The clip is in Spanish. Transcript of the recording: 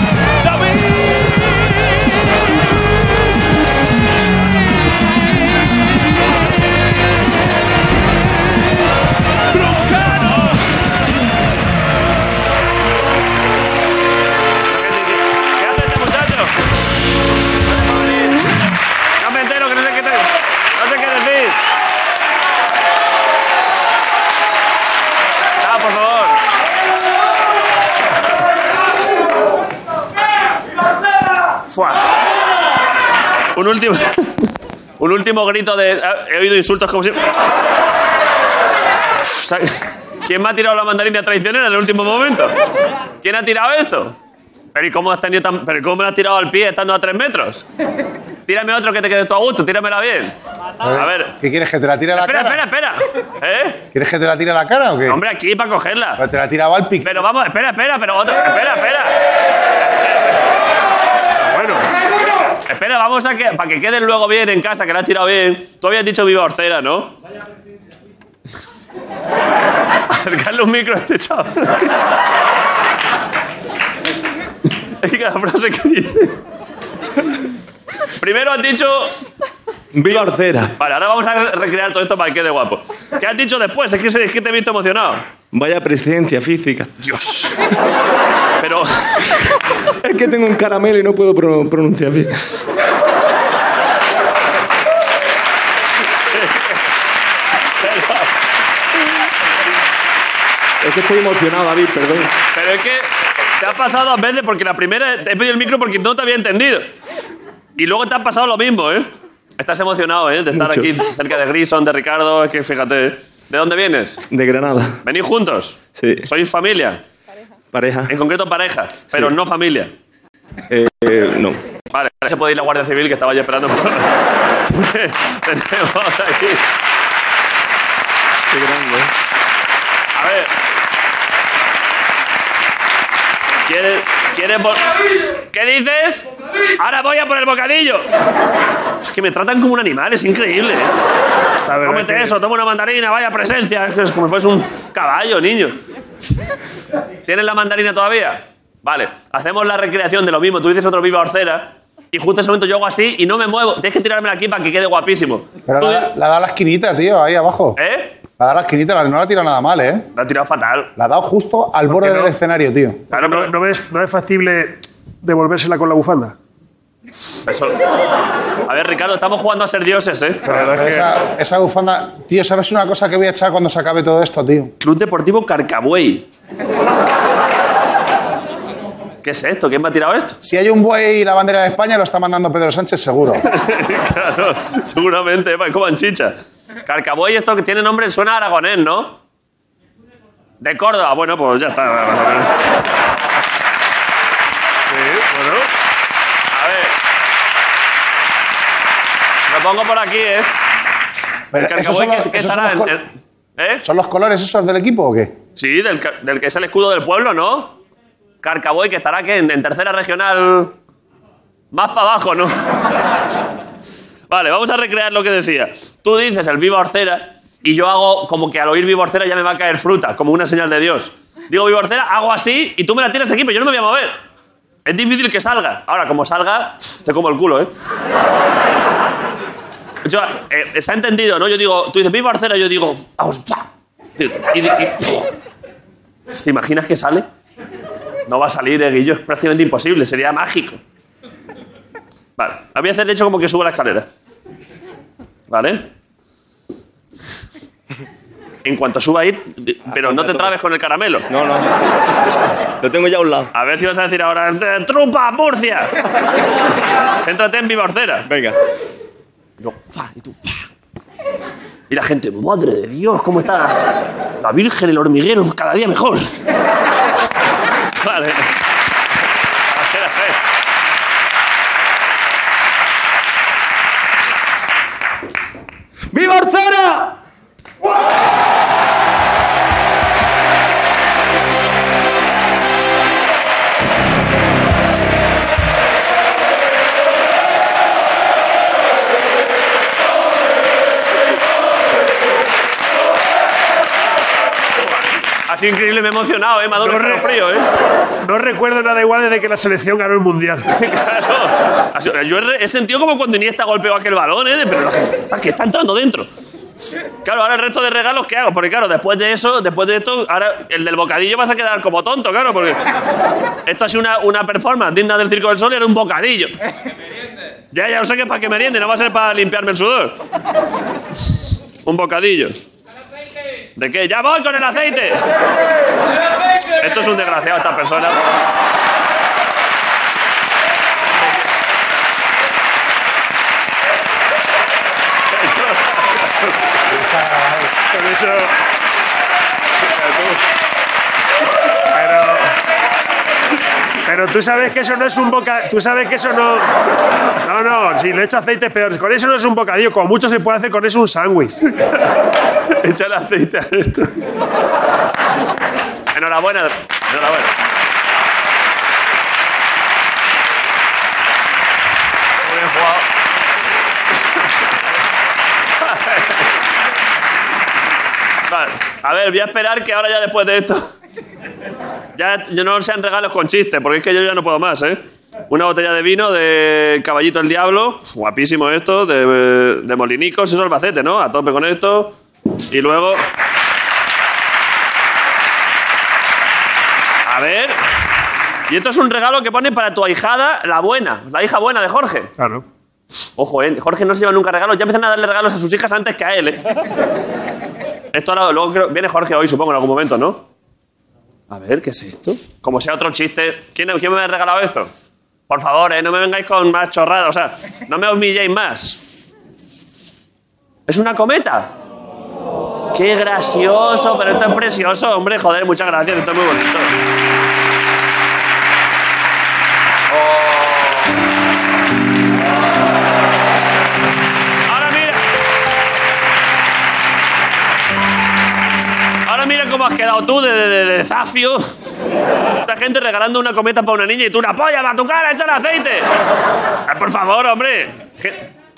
Último. Grito de. ah, He oído insultos como si. ¿Quién me ha tirado la mandarina traicionera en el último momento? ¿Quién ha tirado esto? ¿Pero y cómo has tenido tan... ¿Pero cómo me la has tirado al pie estando a tres metros? Tírame otro que te quede todo a gusto, tíramela bien. A ver. ¿Qué quieres, que te la tire a la Espera, cara? espera, espera. ¿Eh? ¿Quieres que te la tire a la cara o qué? Hombre, aquí para cogerla. Pero te la ha tirado al pique. Pero vamos, espera, espera, pero otro. Espera, espera. Bueno. Espera, vamos a que. Para que queden luego bien en casa, que la has tirado bien. Tú habías dicho viva Orcera, ¿no? Acercarle un micro a este chaval. Es que cada frase que dice. Primero has dicho. ¡Viva Orcera! Vale, ahora vamos a recrear todo esto para que quede guapo. ¿Qué has dicho después? Es que, se- es que te he visto emocionado. Vaya presencia física. Dios. Pero. Es que tengo un caramelo y no puedo pro- pronunciar bien. Es que estoy emocionado, David, perdón. Pero es que te ha pasado dos veces porque la primera te he pedido el micro porque no te había entendido. Y luego te ha pasado lo mismo, ¿eh? Estás emocionado, ¿eh? De estar Mucho. aquí cerca de Grison, de Ricardo. Es que fíjate. ¿eh? ¿De dónde vienes? De Granada. ¿Venís juntos? Sí. ¿Sois familia? Pareja. En concreto pareja, pero no familia. Eh, eh, no. Vale, ahora se puede ir la Guardia Civil que estaba ya esperando por... Tenemos aquí... Qué grande. ¿eh? A ver. ¿Quieres, ¿Qué dices? Ahora voy a por el bocadillo. Es que me tratan como un animal, es increíble. ¿eh? Cómete que- eso, toma una mandarina, vaya presencia. Es que es como si fuese un caballo, niño. ¿Tienes la mandarina todavía? Vale, hacemos la recreación de lo mismo. Tú dices otro viva Orcera y justo en ese momento yo hago así y no me muevo. Tienes que tirármela aquí para que quede guapísimo. Pero la, la ha dado a la esquinita, tío, ahí abajo. ¿Eh? La la esquinita, la- no la ha tirado nada mal, ¿eh? La ha tirado fatal. La ha dado justo al borde no? del escenario, tío. Claro, ¿No, pero no ves, ¿No es factible devolvérsela con la bufanda? eso... A ver, Ricardo, estamos jugando a ser dioses, ¿eh? Pero esa, esa bufanda... Tío, ¿sabes una cosa que voy a echar cuando se acabe todo esto, tío? Club Deportivo Carcabuey. ¿Qué es esto? ¿Quién me ha tirado esto? Si hay un buey y la bandera de España, lo está mandando Pedro Sánchez seguro. claro, seguramente, va, como en Carcabuey, esto que tiene nombre, suena a aragonés, ¿no? De Córdoba, bueno, pues ya está, más o menos. Sí, bueno. A ver. Lo pongo por aquí, ¿eh? Pero El ¿esos Carcabuey, son los- ¿qué, qué esos son estará? los en- col- en- ¿Eh? ¿Son los colores esos del equipo o qué? Sí, del, que es el escudo del pueblo, ¿no? Carcaboy, que estará ¿qué? en, en tercera regional. Más para abajo, ¿no? Vale, vamos a recrear lo que decía. Tú dices el viva Orcera y yo hago como que al oír viva Orcera ya me va a caer fruta, como una señal de Dios. Digo viva Orcera, hago así y tú me la tiras aquí, pero yo no me voy a mover. Es difícil que salga. Ahora, como salga, te como el culo, ¿eh? Yo, eh, se ha entendido, ¿no? Yo digo, tú dices viva Orcera, yo digo, vamos. Y, y- ¿Te imaginas que sale? No va a salir, eh, Guillo, es prácticamente imposible, sería mágico. Vale, la voy a hacer de hecho como que subo la escalera. ¿Vale? En cuanto suba ahí, di- pero no te trabes con el caramelo. No, no. Lo tengo ya a un lado. A ver si vas a decir ahora, "Eh, ¡Trupa, Murcia! Céntrate en Viva Orcera. Venga. Y luego, fa, y tú, fa. Y la gente, madre de Dios, ¿cómo está la Virgen, el hormiguero, cada día mejor? vale. A ver, a ver. ¡Viva Orcera! Ha sido increíble, me he emocionado, ¿eh? Me ha dado un frío, ¿eh? No recuerdo nada igual desde que la selección ganó el Mundial. Claro. Ha sido- Yo he, he sentido como cuando Iniesta golpeó aquel balón, ¿eh? Pero la gente, está- que está entrando dentro. Claro, ahora el resto de regalos, ¿qué hago? Porque claro, después de eso, después de esto, ahora el del bocadillo vas a quedar como tonto, claro, porque esto ha sido una, una performance digna del Circo del Sol y era un bocadillo. Ya, ya, yo sé que es para que meriende, no va a ser para limpiarme el sudor. Un bocadillo. ¿De qué? ¡Ya voy con el aceite! Esto es un desgraciado, esta persona. Por eso... Pero tú sabes que eso no es un bocadillo. Tú sabes que eso no. No, no, si le echo aceite peor. Con eso no es un bocadillo. Como mucho se puede hacer con eso un sándwich. Échale aceite a esto. Enhorabuena. Enhorabuena. Muy bien jugado. Vale. A ver, voy a esperar que ahora ya después de esto. Ya yo no sean regalos con chistes, porque es que yo ya no puedo más, ¿eh? Una botella de vino de Caballito el Diablo, guapísimo esto, de, de Molinicos, eso es Albacete, ¿no? A tope con esto. Y luego. A ver. Y esto es un regalo que pone para tu ahijada, la buena, la hija buena de Jorge. Claro. Ojo, ¿eh? Jorge no se lleva nunca regalos, ya empiezan a darle regalos a sus hijas antes que a él, ¿eh? Esto ahora, luego creo- viene Jorge hoy, supongo, en algún momento, ¿no? A ver, ¿qué es esto? Como sea otro chiste. ¿Quién, quién me ha regalado esto? Por favor, ¿eh? No me vengáis con más chorradas, o sea, no me humilléis más. ¿Es una cometa? ¡Qué gracioso! Pero esto es precioso, hombre. Joder, muchas gracias. Esto es muy bonito. Has quedado tú de, de, de- zafio. Esta gente regalando una cometa para una niña y tú una polla para tu cara, échale aceite. Ah, Por favor, hombre.